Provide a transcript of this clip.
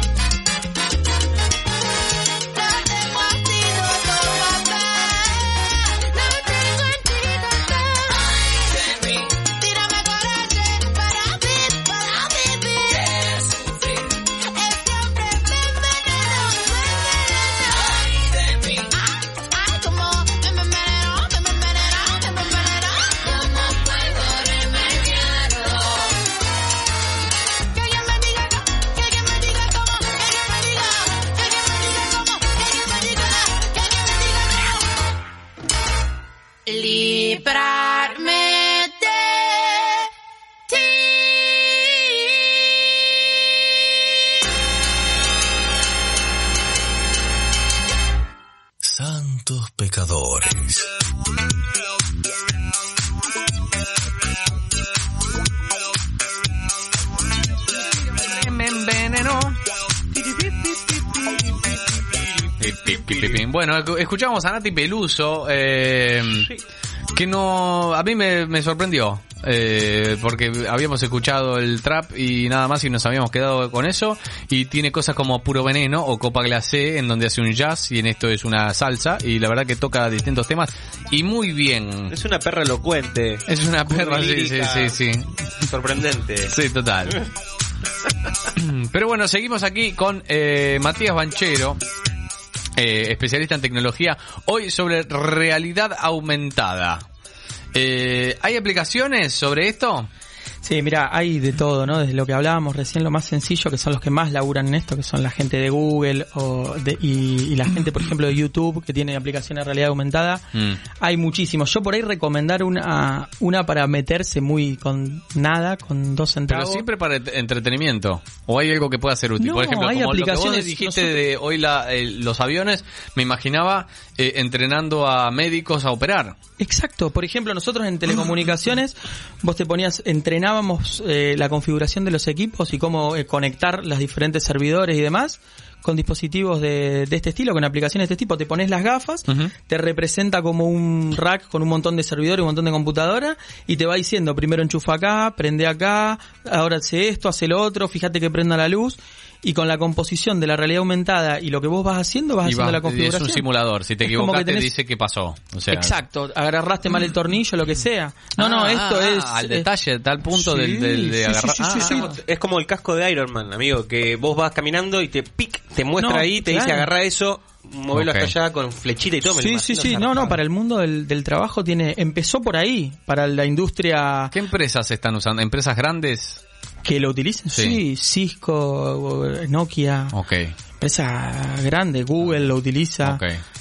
No tengo antídoto, papá. No tengo antídoto. Ay, baby. Tírame coraje para vivir, para vivir. Es sufrir. Este hombre me envenenó, me envenenó. Ay, baby. Ah, Ay, como me envenenó, me envenenó, me envenenó. ¿Cómo puedo remediarlo? Que alguien me diga, que alguien me diga cómo, que alguien me diga, que alguien me diga cómo, que alguien me diga, que alguien me diga cómo. Librarme de ti. Santos pecadores. Pi, pi, pi, pi, pi. Bueno, escu- escuchamos a Nati Peluso, eh, que no, a mí me, me sorprendió, eh, porque habíamos escuchado el trap y nada más y nos habíamos quedado con eso, y tiene cosas como Puro Veneno o Copa Glacé, en donde hace un jazz y en esto es una salsa, y la verdad que toca distintos temas, y muy bien. Es una perra elocuente. Es una perra, sí, sí, Lírica. sí, sí. Sorprendente. Sí, total. Pero bueno, seguimos aquí con eh, Matías Banchero, eh, especialista en tecnología, hoy sobre realidad aumentada. Eh, ¿Hay aplicaciones sobre esto? Sí, mira, hay de todo, ¿no? Desde lo que hablábamos recién, lo más sencillo, que son los que más laburan en esto, que son la gente de Google o de- y, y la gente, por ejemplo, de YouTube, que tiene aplicaciones de realidad aumentada. Mm. Hay muchísimos. Yo por ahí recomendar una, una para meterse muy con nada, con dos Pero centavos. siempre para et- entretenimiento. ¿O hay algo que pueda ser útil? No, Por ejemplo, hay como lo que vos aplicaciones, dijiste nosotros- de hoy la- eh, los aviones, me imaginaba eh, entrenando a médicos a operar. Exacto. Por ejemplo, nosotros en telecomunicaciones, vos te ponías, entrenábamos eh, la configuración de los equipos y cómo eh, conectar los diferentes servidores y demás con dispositivos de, de este estilo, con aplicaciones de este tipo. Te pones las gafas, Ujú. te representa como un rack con un montón de servidores, un montón de computadoras y te va diciendo, primero enchufa acá, prende acá, ahora hace esto, hace lo otro, fíjate que prenda la luz. Y con la composición de la realidad aumentada y lo que vos vas haciendo, vas Y haciendo va- y la es configuración. un simulador. Si te Es como que equivocaste, tenés- dice qué pasó. O sea, Exacto, agarraste mal el tornillo, lo que sea. No, no, Ah, esto ah, es... Al es- detalle, tal punto Sí, del, del- de sí, sí, agarrar. sí, sí, Ah, sí. ah, Es como el casco de Iron Man, amigo, que vos vas caminando y te pic, te muestra No, ahí, te dice claro. agarra eso, movelo Ok. hasta allá con flechita y todo. me lo Sí, sí, imagino sí, no, zarpado. no, para el mundo del, del trabajo tiene... Empezó por ahí, para la industria ¿Qué empresas están usando? ¿Empresas grandes? que lo utilicen. Sí. Sí, Cisco, Nokia, Ok, empresa grande, Google lo utiliza. ok.